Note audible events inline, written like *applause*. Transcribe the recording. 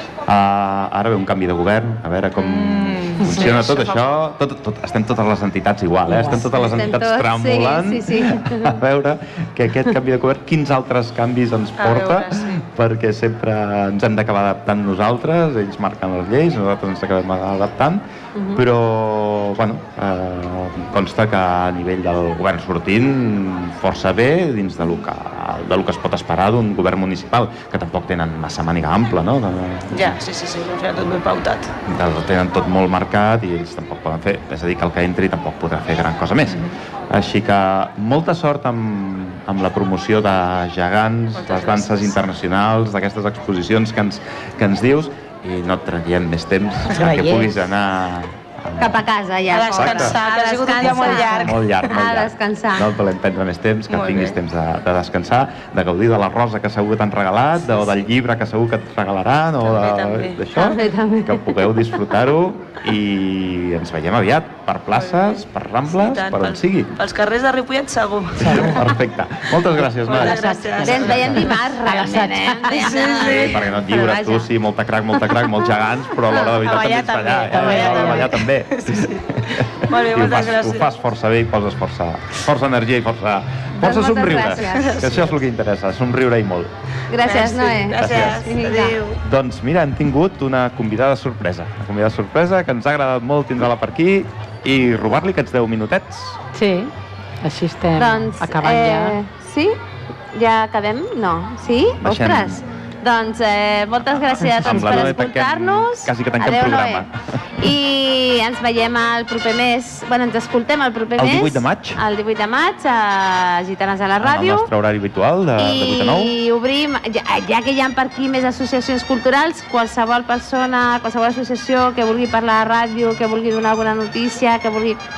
Uh, ara ve un canvi de govern, a veure com Mm, funciona sí, tot això això. Tot, tot, estem totes les entitats igual, eh? Estem totes les entitats tots, tremolant sí, sí, sí. *laughs* a veure que aquest canvi de govern, quins altres canvis ens A porta, veure, sí. perquè sempre ens hem d'acabar adaptant nosaltres, ells marquen les lleis, nosaltres ens acabem adaptant, Mhm. però, bueno, eh, consta que a nivell del govern sortint força bé dins de lo que, de lo que es pot esperar d'un govern municipal, que tampoc tenen massa màniga ampla, no? De, Ja, sí, sí, sí, ho tot ben pautat. de, tenen tot molt marcat i ells tampoc poden fer, és a dir, que el que entri tampoc podrà fer gran cosa més. Així que molta sort amb, amb la promoció de gegants, Moltes les danses gràcies. internacionals, d'aquestes exposicions que ens, que ens dius, i no et traiem més temps perquè puguis anar Cap a casa, ja. A descansar, que ha sigut un dia molt llarg. molt llarg, molt A llarg. descansar. No et volem prendre més temps, que Molt tinguis bé. temps de, de descansar, de gaudir de la rosa que segur que t'han regalat, de, o del llibre que segur que et regalaran, o d'això, que pugueu disfrutar-ho i ens veiem aviat per places, per Rambles, tant, per on sigui. Pels carrers de Ripollet segur. Perfecte. Moltes gràcies, Noel. Moltes gràcies. Bé, ens veiem dimarts, realment, eh? Sí, sí. perquè no et lliures tu, sí, molta crac, molta crac, molts gegants, però a l'hora de veritat A també ets ballar. també, a ballar a també. També. Sí, sí. *laughs* Molt bé, I ho moltes fas, gràcies. ho fas força bé i poses força, força energia i força, força moltes somriure. gràcies. Que això és el que interessa, somriure i molt. Gràcies, Noé. Gràcies. Vinga. Adéu. Doncs mira, hem tingut una convidada sorpresa. Una convidada sorpresa que ens ha agradat molt tindre-la per aquí i robar-li aquests 10 minutets. Sí, així estem Doncs, acabant eh, Sí? Ja acabem? No. Sí? Baixem. Ostres. Doncs eh, moltes gràcies a tots per escoltar-nos. quasi que tanquem Adéu, programa. Noé. I ens veiem el proper mes. Bueno, ens escoltem el proper El mes. 18 de maig. El 18 de maig a Gitanes a la En el ràdio. nostre horari habitual de, de 8 a 9. I obrim, ja, ja que hi ha per aquí més associacions culturals, qualsevol persona, qualsevol associació que vulgui parlar a la ràdio, que vulgui donar alguna notícia, que vulgui